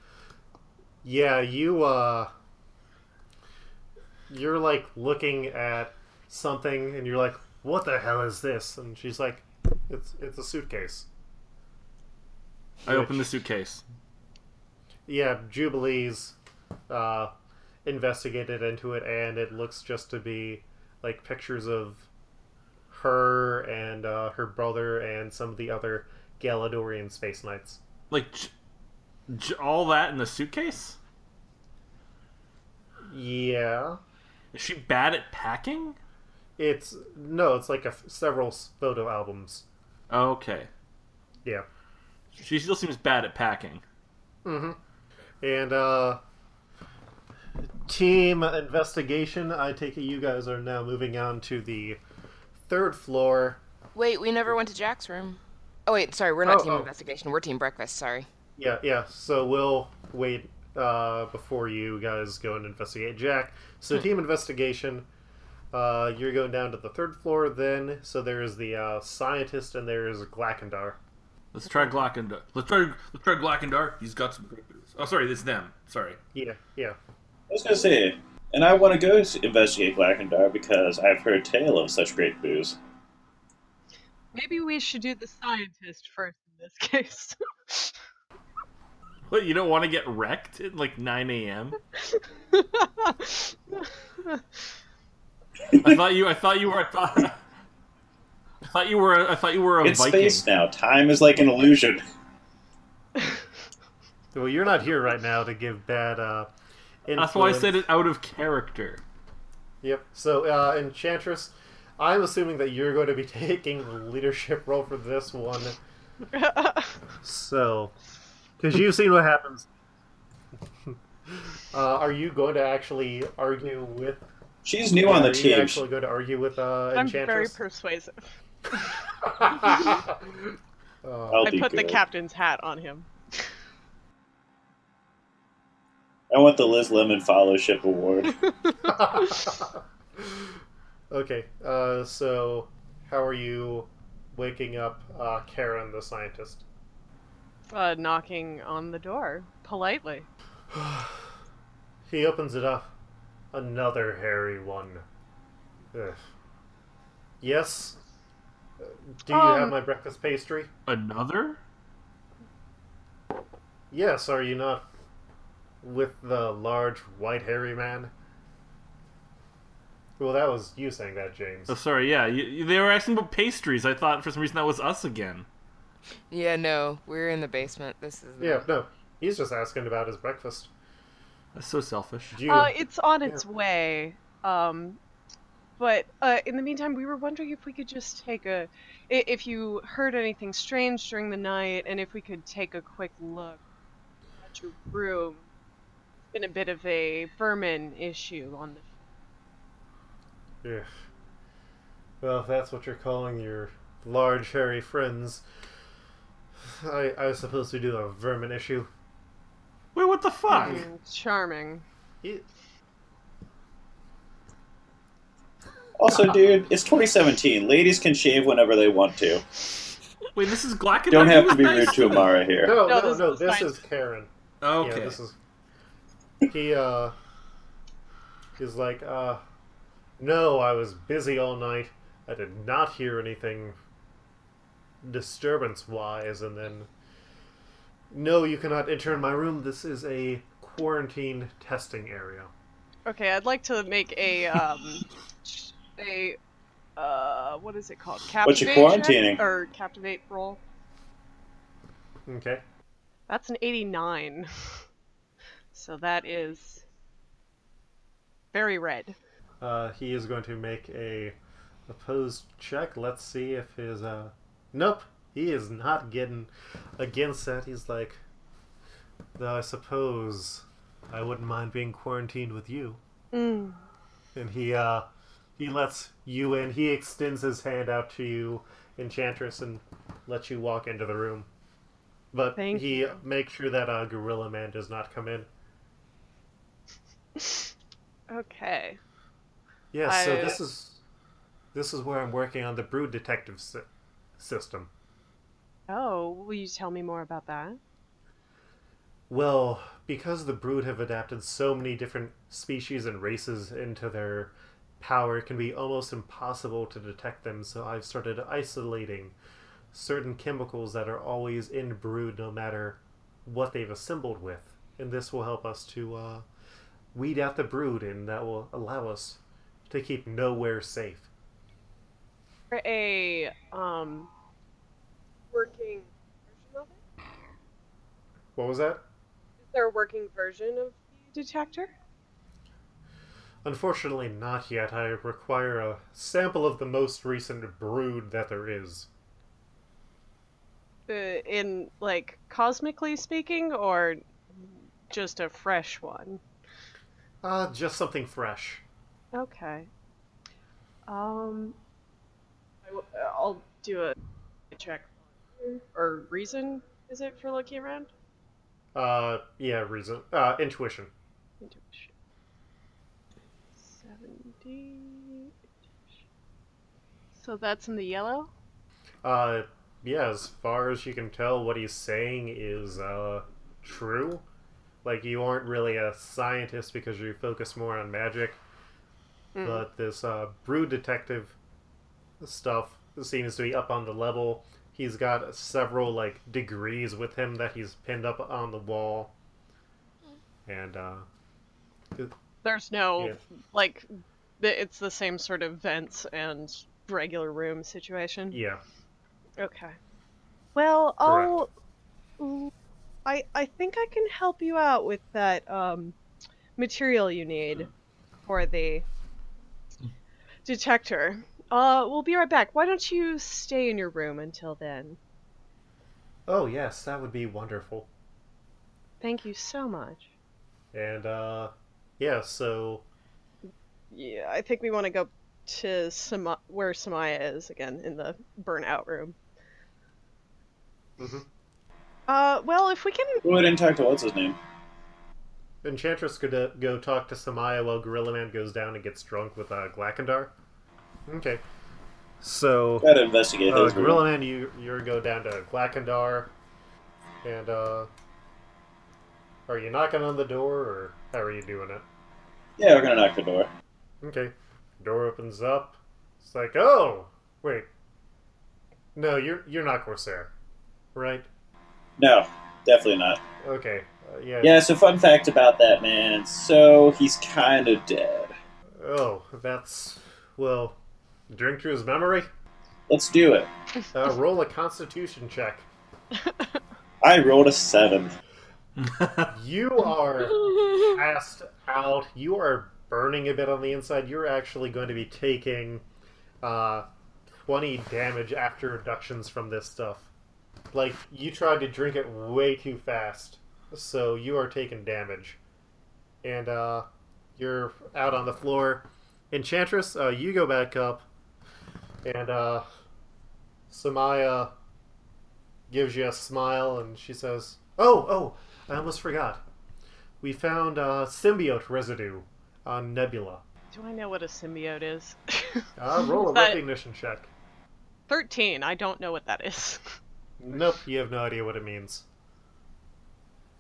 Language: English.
Yeah, you uh you're like looking at something and you're like, "What the hell is this?" And she's like, "It's it's a suitcase." I opened the suitcase. Yeah, Jubilee's uh investigated into it and it looks just to be like pictures of her and uh, her brother and some of the other Galadorian space knights. Like, j- j- all that in the suitcase. Yeah. Is she bad at packing? It's no, it's like a, several s- photo albums. Okay. Yeah. She still seems bad at packing. Mm-hmm. And uh team investigation, I take it you guys are now moving on to the third floor. Wait, we never went to Jack's room. Oh, wait, sorry, we're not Oh, team oh. investigation, we're team breakfast, sorry. Yeah, yeah. So we'll wait uh before you guys go and investigate Jack. Hmm. So team investigation uh, you're going down to the third floor then, so there is the uh, scientist and there is Glackendar. Let's try Glockendar. Let's try. Let's try Glockendar. He's got some papers. Oh, sorry, it's them. Sorry. Yeah, yeah. I was gonna say, and I want to go s- investigate Blackendar because I've heard tale of such great booze. Maybe we should do the scientist first in this case. What? You don't want to get wrecked at like 9 a.m. I thought you. I thought you were. I thought, I thought you were. I thought you were a it's Viking. space now. Time is like an illusion. Well, you're not here right now to give bad uh That's why I influence. said it out of character. Yep. So, uh, Enchantress, I'm assuming that you're going to be taking the leadership role for this one. So, because you've seen what happens. uh, are you going to actually argue with? She's new on the are team. you actually going to argue with uh, I'm very Enchantress? persuasive. uh, I'll I be put the good. captain's hat on him. I want the Liz Lemon Fellowship Award. Oh. okay. Uh, so, how are you waking up uh, Karen, the scientist? Uh, knocking on the door politely. He opens it up. Another hairy one. Ugh. Yes? Uh, Do you have Um, my breakfast pastry? Another? Yes, are you not with the large white hairy man? Well, that was you saying that, James. Oh, sorry. Yeah, you, you- they were asking about pastries. I thought for some reason that was us again. Yeah, no, we're in the basement. This is the- Yeah, no. He's just asking about his breakfast. That's so selfish. Do you- Uh, it's on its way. Um, but uh, in the meantime, we were wondering if we could just take a, i- if you heard anything strange during the night, and if we could take a quick look at your room. It's been a bit of a vermin issue on the. Ugh. Well, if that's what you're calling your large hairy friends, I, I suppose we do have a vermin issue. Wait, what the fuck? Mm-hmm. Mm, charming. You- Also, dude, it's 2017. Ladies can shave whenever they want to. Wait, this is Glack and Don't Ducky have to was be nice rude to Amara here. no, No, no, no, this is this fine. is Karen. Okay. Yeah, this is. He, uh. He's like, uh. No, I was busy all night. I did not hear anything disturbance wise, and then. No, you cannot enter in my room. This is a quarantined testing area. Okay, I'd like to make a um a uh what is it called? What you Captivate check? quarantining? or captivate roll. Okay. That's an 89. so that is very red. Uh, he is going to make a opposed check. Let's see if his uh Nope. He is not getting against that. He's like though I suppose I wouldn't mind being quarantined with you. Mm. And he uh he lets you in. He extends his hand out to you, Enchantress, and lets you walk into the room. But Thank he you. makes sure that uh, Gorilla Man does not come in. Okay. Yeah, so I- this is this is where I'm working on the brood detective sy- system. Oh, will you tell me more about that? Well, because the brood have adapted so many different species and races into their power, it can be almost impossible to detect them, so I've started isolating certain chemicals that are always in brood no matter what they've assembled with. And this will help us to uh, weed out the brood, and that will allow us to keep nowhere safe. For a um working version of it? What was that? Is there a working version of the detector? Unfortunately, not yet. I require a sample of the most recent brood that there is. Uh, in like cosmically speaking or just a fresh one? Ah, just something fresh. Okay. Um, I w- uh, I'll do a check or reason. Is it for looking around? Uh, yeah, reason. Uh, intuition. Intuition. Seventy. So that's in the yellow. Uh, yeah, as far as you can tell, what he's saying is, uh, true. Like, you aren't really a scientist because you focus more on magic, Mm. but this, uh, brew detective stuff seems to be up on the level. He's got several, like, degrees with him that he's pinned up on the wall. And, uh, There's no Yeah. like. th- It's the same sort of vents and regular room situation. yeah. Okay. Well, Correct. I'll. I I think I can help you out with that um, material you need for the detector. Uh, we'll be right back. Why don't you stay in your room until then? Oh, yes, that would be wonderful. Thank you so much. And, uh, yeah, so, Yeah, I think we want to go to Sama- where Samaya is again in the burnout room. Mhm. Uh, well, if we can Go ahead and talk to what's his name. Enchantress could uh, go talk to Samaya while Gorilla Man goes down and gets drunk with uh, Glackendar. Okay. So, Gotta investigate uh, his room. Gorilla Man, you you go down to Glackendar, and uh, are you knocking on the door or how are you doing it? Yeah, we're gonna knock the door. Okay. Door opens up. It's like, oh, wait. No, you're you're not Corsair, right? No, definitely not. Okay. Uh, yeah. Yeah, so fun fact about that man. So he's kind of dead. Oh, that's well. Drink to his memory. Let's do it. Uh, roll a Constitution check. I rolled a seven. You are passed out. You are burning a bit on the inside. You're actually going to be taking uh, 20 damage after reductions from this stuff. Like, you tried to drink it way too fast, so you are taking damage. And uh, you're out on the floor. Enchantress, uh, you go back up, and uh, Samaya gives you a smile, and she says, "Oh, oh, I almost forgot. We found uh, symbiote residue on Nebula. Do I know what a symbiote is? Uh, roll a But- recognition check. 13. I don't know what that is. Nope, you have no idea what it means.